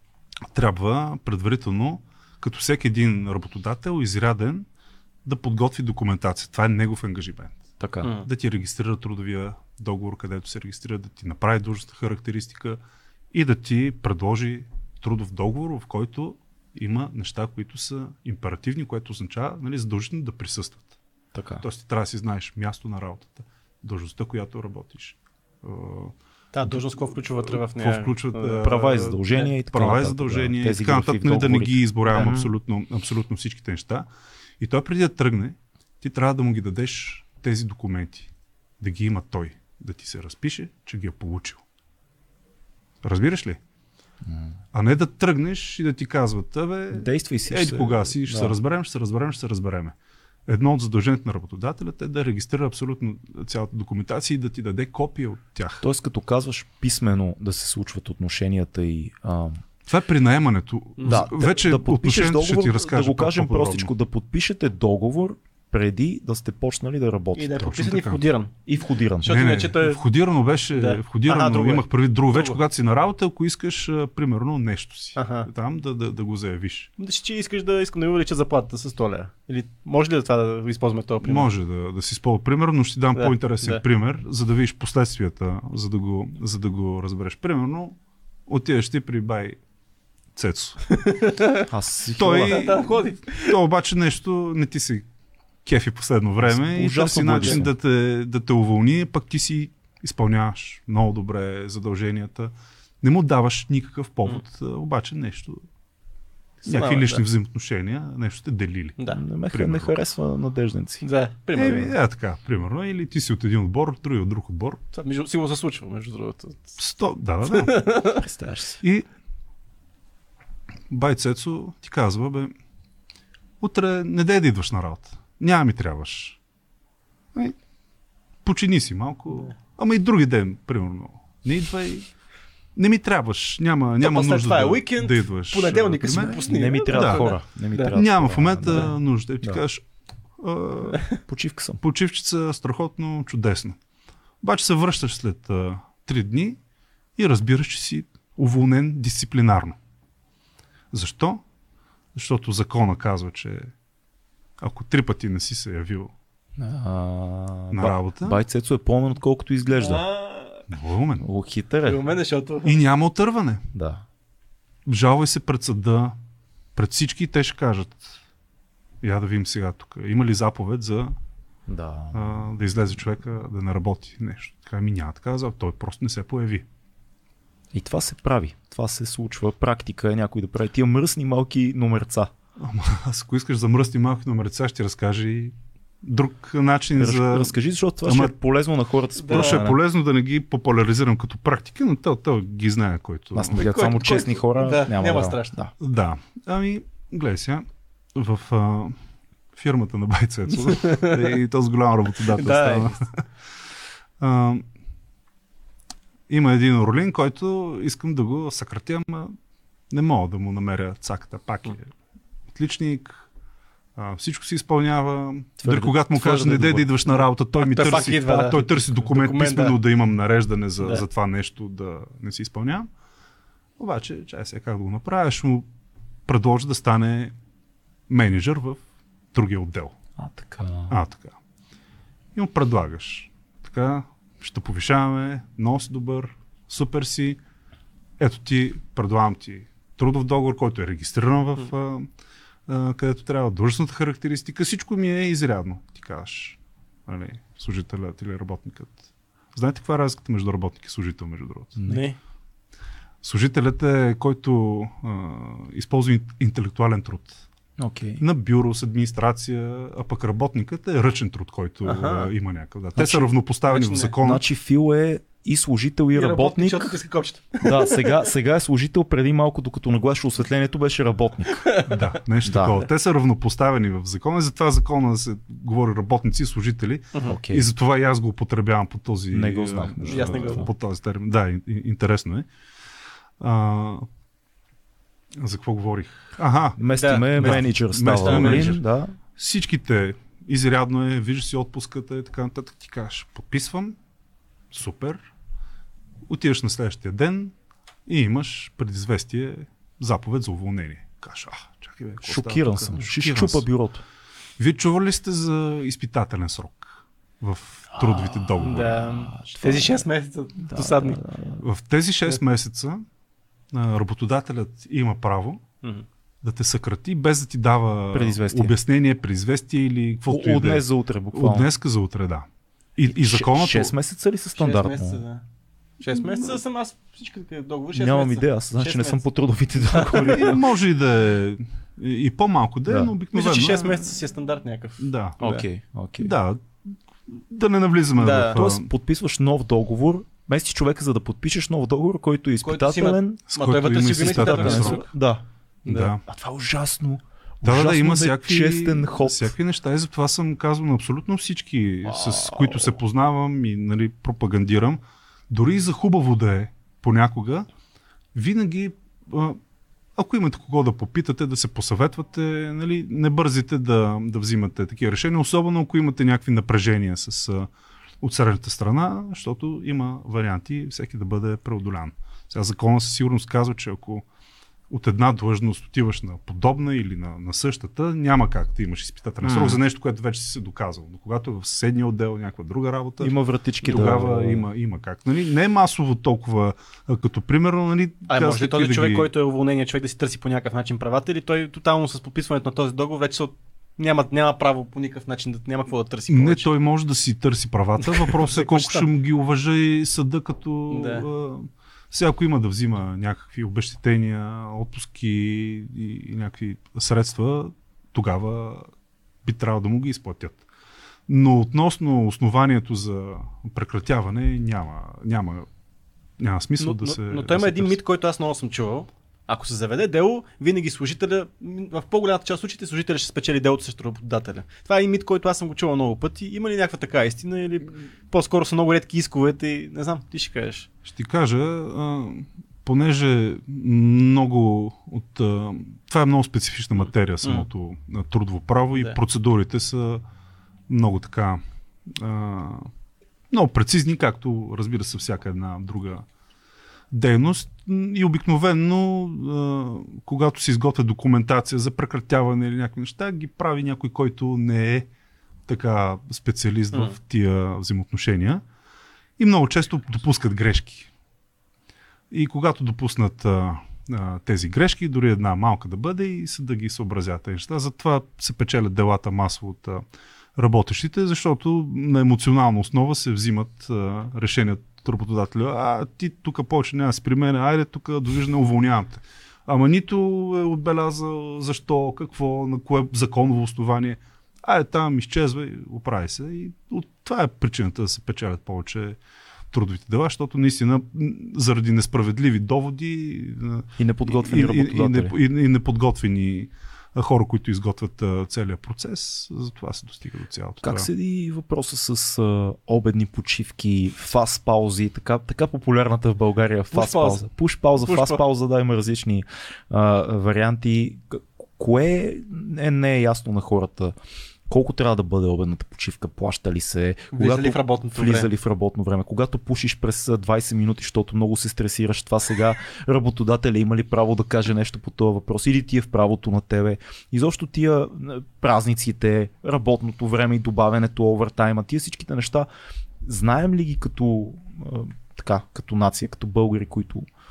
трябва предварително, като всеки един работодател, изряден, да подготви документация. Това е негов ангажимент. Така. Да ти регистрира трудовия договор, където се регистрира, да ти направи длъжностна характеристика и да ти предложи трудов договор, в който има неща, които са императивни, което означава нали, задължително да присъстват. така. Тоест ти трябва да си знаеш място на работата, длъжността, която работиш. а, Та, длъжност какво включва вътре в нея? Включват Да. Права и задължения и така Права и задължения да. и така нататък, нали, да не ги изборявам Да. абсолютно, абсолютно всичките неща. И той преди да тръгне, ти трябва да му ги дадеш тези документи, да ги има той, да ти се разпише, че ги е получил. Разбираш ли? А не да тръгнеш и да ти казват, абе, Действай си. ще- кога си, ще да. се разберем, ще се разберем, ще се разбереме. Едно от задълженията на работодателя е да регистрира абсолютно цялата документация и да ти даде копия от тях. Тоест, като казваш писмено да се случват отношенията и а, Това е при наемането. да, Вече да, да подпишеш отношението ще договор, ти разкажа да го кажем простичко, да подпишете договор преди да сте почнали да работите. И да е подписан и входиран. И входиран. Защото не, не, иначе той- Входирано беше, Да. да. входирано, друго е. имах преди друго. Вече когато си на работа, ако искаш, а, примерно, нещо си. Аха. Там да, да, да го заявиш. Да си, че искаш да искам да увелича заплатата с 100 лева. Или може ли да това да използваме този пример? Може да, да си използва пример, но ще ти дам Да, по-интересен да. пример, за да видиш последствията, за да го, за да го разбереш. Примерно, отиваш ти при бай Цецо. Аз си Той- хора. Да, ходи. То обаче нещо не ти се кефи последно време и търси начин да те, да те уволни, пък ти си изпълняваш много добре задълженията. Не му даваш никакъв повод, а, обаче нещо, някакви Става, лични да. взаимоотношения, нещо те делили. Да. Не, ме, Примерно. не харесва надежденци. Да, примерно. Еми, е така, примерно. Или ти си от един отбор, други от друг отбор. Това между, сигурно се случва, между другото. Сто... Да, да, да. Представяш си. И бай Цецо ти казва, бе, утре не дай да идваш на работа. Няма ми трябваш. Ай, почини си малко. Ама и други ден, примерно. Не идвай. Не ми трябваш. Няма, няма пък след нужда това е да, уикенд, да идваш. понеделника при си пусни. Не ми трябва Да. хора. Не ми Да. трябва Няма в хора. момента Да. нужда. И ти Да. кажеш, а, Почивка съм. почивчица страхотно, чудесно. Обаче се връщаш след а, 3 дни и разбираш, че си уволнен дисциплинарно. Защо? Защото закона казва, че ако три пъти не си се явил А, на ба- работа, Бай Цецо е по-умен, отколкото изглежда. А, много е умен. О, хитър При е. мен, защото... И няма отърване. Да. Жалвай се пред съда, пред всички и те ще кажат. Я да видим сега тук. Има ли заповед за Да. а, да излезе човека да не работи нещо? Така ми няма така заповед. Той просто не се появи. И това се прави. Това се случва. Практика е някой да прави тия мръсни малки номерца. Ама аз ако искаш за мръсни малки номереца, ще ти разкажа и друг начин Раз, за... Разкажи, защото това Ама- ще е полезно на хората. с То ще е полезно да не ги популяризирам като практика, но то, то ги знае, който... Аз не само кой- честни хора. да, няма, няма да. страшно. Да. Да. Ами, гледай сега, в а, фирмата на Байцецо и този голям работодател Да, е. стана. а, има един орлин, който искам да го съкратя, ама не мога да му намеря цаката. Пак е отличник, А, всичко се изпълнява. Твърде- Дори когато му кажа, твърде не дай да идваш на работа, той ми той пак търси, идва, да. той търси документ, Документ, писменно да. да. имам нареждане за, Да. за това нещо да не си изпълнявам. Обаче, чай сега как да го направя, ще му предложа да стане менеджер в другия отдел. А, така. А, така. И му предлагаш. Така, ще повишаваме, много си добър, супер си. Ето ти, предлагам ти трудов договор, който е регистриран в а, а, където трябва, длъжностната характеристика, всичко ми е изрядно, ти кажеш. Нали, служителят или работникът. Знаете каква е разликата между работник и служител, между другото? Не. Служителят е който а, използва ин- интелектуален труд. Окей. на бюро с администрация, а пък работникът е ръчен труд, който Аха. а, има някакъв. Да. Те Значи- са равнопоставени значи в закона. Значи Фил е и служител, и, работник. защото иска копчета. да, сега, сега е служител, преди малко, докато наглаше осветлението, беше работник. Да, нещо Да. такова. Те са равнопоставени в закона и затова закона се говори работници и служители. Окей. И затова и аз го употребявам по този, Не го Аз не знам. по този термин. Да, ин- ин- интересно е. А, за какво говорих? Ага, Местиме Да, менеджер става. Местиме менеджер. Да. всичките изрядно е, виждаш си отпуската и така нататък, ти кажеш, подписвам, супер, отиваш на следващия ден и имаш предизвестие, заповед за уволнение. Кажеш, а, чакай бе, Шокиран съм. Ще щупа бюрото. Вие чували ли сте за изпитателен срок в трудовите договори? Да. Тези 6 месеца досадни. В тези 6 месеца работодателят има право Мгм. да те съкрати, без да ти дава Предизвестие. обяснение, предизвестие или каквото и От да е. днес за утре, буквално. От днеска за утре, да. И, и законът... 6 месеца ли са стандартно? месеца, да. 6 месеца съм аз всички такива договори. 6 Нямам месеца. идея, аз значи не съм по трудовите договори. И може и да е и, по-малко да е, Да. но обикновено... Мисля, че е- 6 месеца си е стандарт някакъв. Да. Окей, окей. Да. Да не навлизаме Да. в... Тоест, подписваш нов договор, местиш човека за да подпишеш нов договор, който е Който си има- изпитателен. с Ма който той вътре има си изпитателен изпитателен срок. Да. Да. А това е ужасно. Да, да, да, Ужасно има всякакви, честен ход. всякакви неща и затова съм казвал на абсолютно всички, с които се познавам и нали, пропагандирам. Дори и за хубаво да е понякога, винаги, ако имате кого да попитате, да се посъветвате, нали, не бързите да, да взимате такива решения, особено ако имате някакви напрежения с, от средната страна, защото има варианти всеки да бъде преодолян. Сега закона със сигурност казва, че ако от една длъжност отиваш на подобна или на, на същата, няма как да имаш изпитателен срок Мгм. за нещо, което вече си се доказал. Но когато е в съседния отдел, някаква друга работа, Има вратички тогава да... има, има как. Нали? Не е масово толкова, а, като примерно, нали, А може ли този да човек, ги- който е уволнение, човек да си търси по някакъв начин правата или той тотално с подписването на този договор вече се от... няма, няма право по никакъв начин, да, няма какво да търси Не, повече. той може да си търси правата. Въпросът е колко ще му ги уважа и съда като... Да. Сега, ако има да взима някакви обещетения, отпуски и, и някакви средства, тогава би трябвало да му ги изплатят. Но относно основанието за прекратяване няма, няма, няма смисъл но, да се. но, но да той има се един търси. мит, който аз много съм чувал. Ако се заведе дело, винаги служителя, в по-голямата част от случаите, служителя ще спечели делото срещу работодателя. Това е и мит, който аз съм го чувал много пъти. Има ли някаква така истина или по-скоро са много редки исковете и не знам, ти ще кажеш. Ще ти кажа, а, понеже много от... А, това е много специфична материя, самото а, трудово право и Да. процедурите са много така... А, много прецизни, както разбира се всяка една друга дейност. И обикновенно, когато се изготвя документация за прекратяване или някакви неща, ги прави някой, който не е така специалист М. в тия взаимоотношения. И много често допускат грешки. И когато допуснат а, а, тези грешки, дори една малка да бъде, и съда ги съобразят тези неща. Затова се печелят делата масово от а, работещите, защото на емоционална основа се взимат а, решения от работодателя. А ти тук повече няма си при мен, айде тук довиждане уволнявам те. Ама нито е отбелязал защо, какво, на кое законово основание. Айде там изчезва и оправи се. И от това е причината да се печелят повече трудовите дела, защото наистина заради несправедливи доводи И неподготвени и, и, и, работодатели. и, и неподготвени хора, които изготвят целият процес, за това се достига до цялото. Как това. седи въпроса с а, обедни почивки, фаст паузи, така, така популярната в България фаст пауза. Пуш пауза, фаст пауза. да, има различни а, варианти. Кое е, не е ясно на хората? Колко трябва да бъде обедната почивка? Плаща ли се? Влиза ли в работното влиза време? ли в работно време? Когато пушиш през а, 20 минути, защото много се стресираш, това сега работодателя има ли право да каже нещо по този въпрос или ти е в правото на тебе? Изобщо тия празниците, работното време и добавянето, овертайма, тия всичките неща, знаем ли ги като, така, като нация, като българи, които